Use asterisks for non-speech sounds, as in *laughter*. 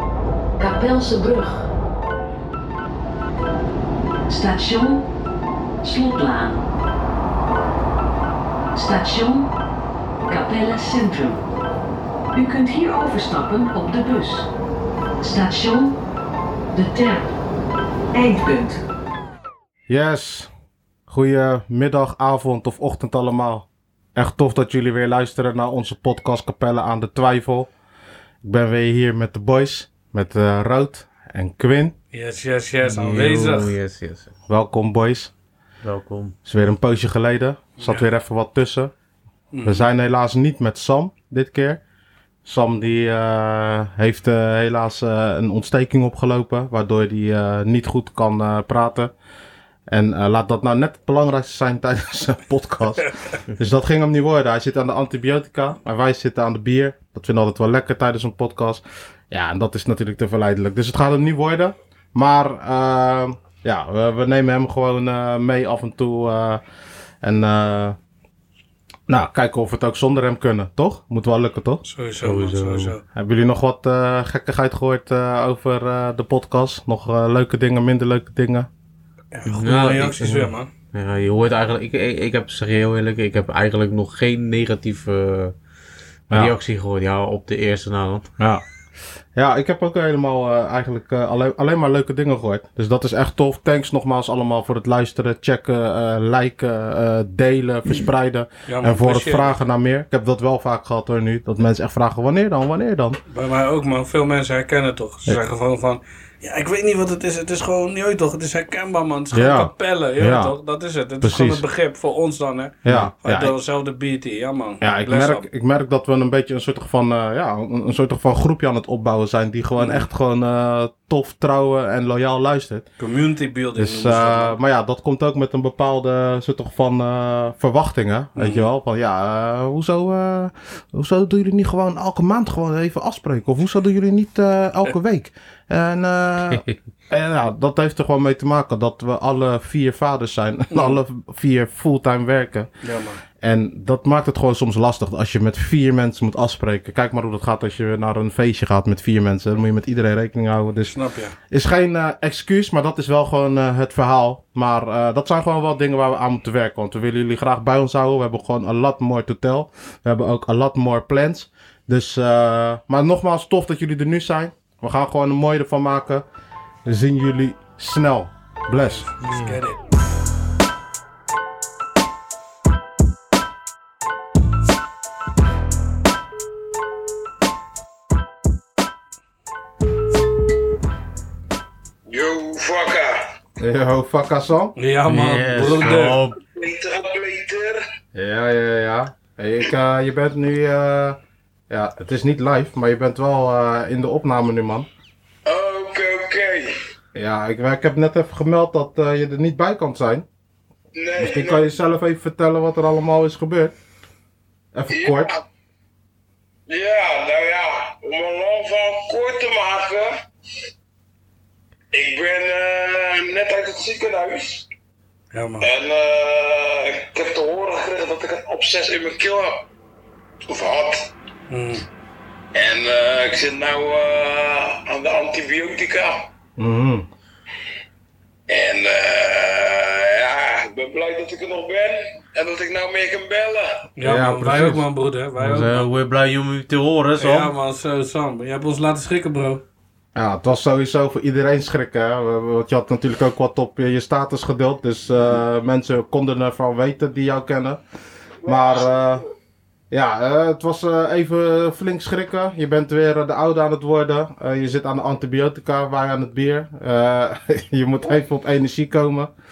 Kapelsebrug. Station Slotlaan. Station Capella Centrum. U kunt hier overstappen op de bus. Station De Terp. Eindpunt. Yes. Goedemiddag, avond of ochtend allemaal. Echt tof dat jullie weer luisteren naar onze podcast Capelle aan de Twijfel. Ik ben weer hier met de boys, met eh Rood en Quinn. Yes, yes, yes, aanwezig. Yo, yes, yes. Welkom boys. Welkom. is weer een poosje geleden. Zat weer even wat tussen. We zijn helaas niet met Sam dit keer. Sam die eh, heeft eh, helaas eh, een ontsteking opgelopen, waardoor hij eh, niet goed kan eh, praten. En eh, laat dat nou net het belangrijkste zijn tijdens *laughs* een podcast. dus dat ging hem niet worden. Hij zit aan de antibiotica, maar wij zitten aan de bier. Dat vinden we altijd wel lekker tijdens een podcast. Ja, en dat is natuurlijk te verleidelijk. Dus het gaat hem niet worden. Maar eh, ja, we, we nemen hem gewoon eh, mee af en toe. eh, en eh, nou, kijken of we het ook zonder hem kunnen, toch? Moet wel lukken, toch? Sowieso, man, Sowieso. sowieso. Hebben jullie nog wat eh, gekkigheid gehoord eh, over eh, de podcast? Nog eh, leuke dingen, minder leuke dingen? Ja, goede Nou, reacties ik- weer, man. Ja, je hoort eigenlijk, ik, ik, ik heb, zeg je heel eerlijk, ik heb eigenlijk nog geen negatieve eh, Ja. reactie gehoord ja, op de eerste naland. Ja. Ja, ik heb ook helemaal eh, eigenlijk eh, alleen, alleen maar leuke dingen gehoord. Dus dat is echt tof. Thanks nogmaals allemaal voor het luisteren, checken, eh, liken, eh, delen, verspreiden. Ja, man, en voor het plezier. vragen naar meer. Ik heb dat wel vaak gehad hoor nu. Dat mensen echt vragen, wanneer dan, wanneer dan? Bij mij ook, man. Veel mensen herkennen het toch. Ze zeggen gewoon van... Ja, ik weet niet wat het is. Het is gewoon... Je weet toch, het is herkenbaar, man. Het is gewoon Ja. kapellen. Je weet Ja. toch? Dat is het. Het Precies. is gewoon het begrip voor ons dan, hè. Ja, Van ja, ik- dezelfde BT. Ja, man. Ja, ik Bless merk, up. ik merk dat we een beetje een soort van, eh, ja, een, een soort van groepje aan het opbouwen zijn. Die gewoon echt gewoon eh, tof, trouwen en loyaal luistert. Community building. Dus, noemen ze dat, eh, man. maar ja, dat komt ook met een bepaalde soort toch van eh, verwachtingen. Weet je wel? Van ja, eh, hoezo, eh, hoezo doen jullie niet gewoon elke maand gewoon even afspreken? Of hoezo doen jullie niet eh, *laughs* elke week? En, *laughs* eh, *laughs* en ja, dat heeft er gewoon mee te maken dat we alle vier vaders zijn. En alle vier fulltime werken. Ja, man. En dat maakt het gewoon soms lastig als je met vier mensen moet afspreken. Kijk maar hoe dat gaat als je naar een feestje gaat met vier mensen. Dan moet je met iedereen rekening houden. Dus Snap je? is geen eh, excuus, maar dat is wel gewoon eh, het verhaal. Maar eh, dat zijn gewoon wel dingen waar we aan moeten werken. Want we willen jullie graag bij ons houden. We hebben gewoon a lot more to tell. We hebben ook a lot more plans. Dus, eh, maar nogmaals, tof dat jullie er nu zijn. We gaan gewoon een mooie ervan maken. We zien jullie snel. Bless. Let's get it. Yo, fucker. Yo, Fakasan. Ja, man. Yes, Broeder. kom op. Meter op meter. Ja, ja, ja. Hey, ik, eh, je bent nu. eh, ja, het is niet live, maar je bent wel eh, in de opname nu, man. Oké, oké. Ja, ik, ik heb net even gemeld dat eh, je er niet bij kan zijn. Nee, Misschien Dus kan je zelf even vertellen wat er allemaal is gebeurd. Even nee. kort. Ja. Ja, nou ja. Om een lang verhaal kort te maken. Ik ben eh, net uit het ziekenhuis. Ja, man. En eh, ik heb te horen gekregen dat ik een obsess in mijn keel heb. Of had. Mm. En eh, ik zit nou eh, aan de antibiotica. Mhm. En eh, ja, ik ben blij dat ik er nog ben. En dat ik nou mee kan bellen. Ja, Ja, man. Wij precies. ook, man, broeder. Wij ook, man. Zo, We're Eh, blij om u te horen, zo. Ja, man. Zo, Sam. Je hebt ons laten schrikken, bro. Ja, het was sowieso voor iedereen schrikken. Hè? Want je had natuurlijk ook wat op je je status geduld. Dus eh, mensen konden ervan weten die jou kennen. Maar eh, ja, eh, het was eh, even flink schrikken. Je bent weer eh, de oude aan het worden. Eh, je zit aan de antibiotica, wij aan het bier. Eh, *laughs* je moet even op energie komen.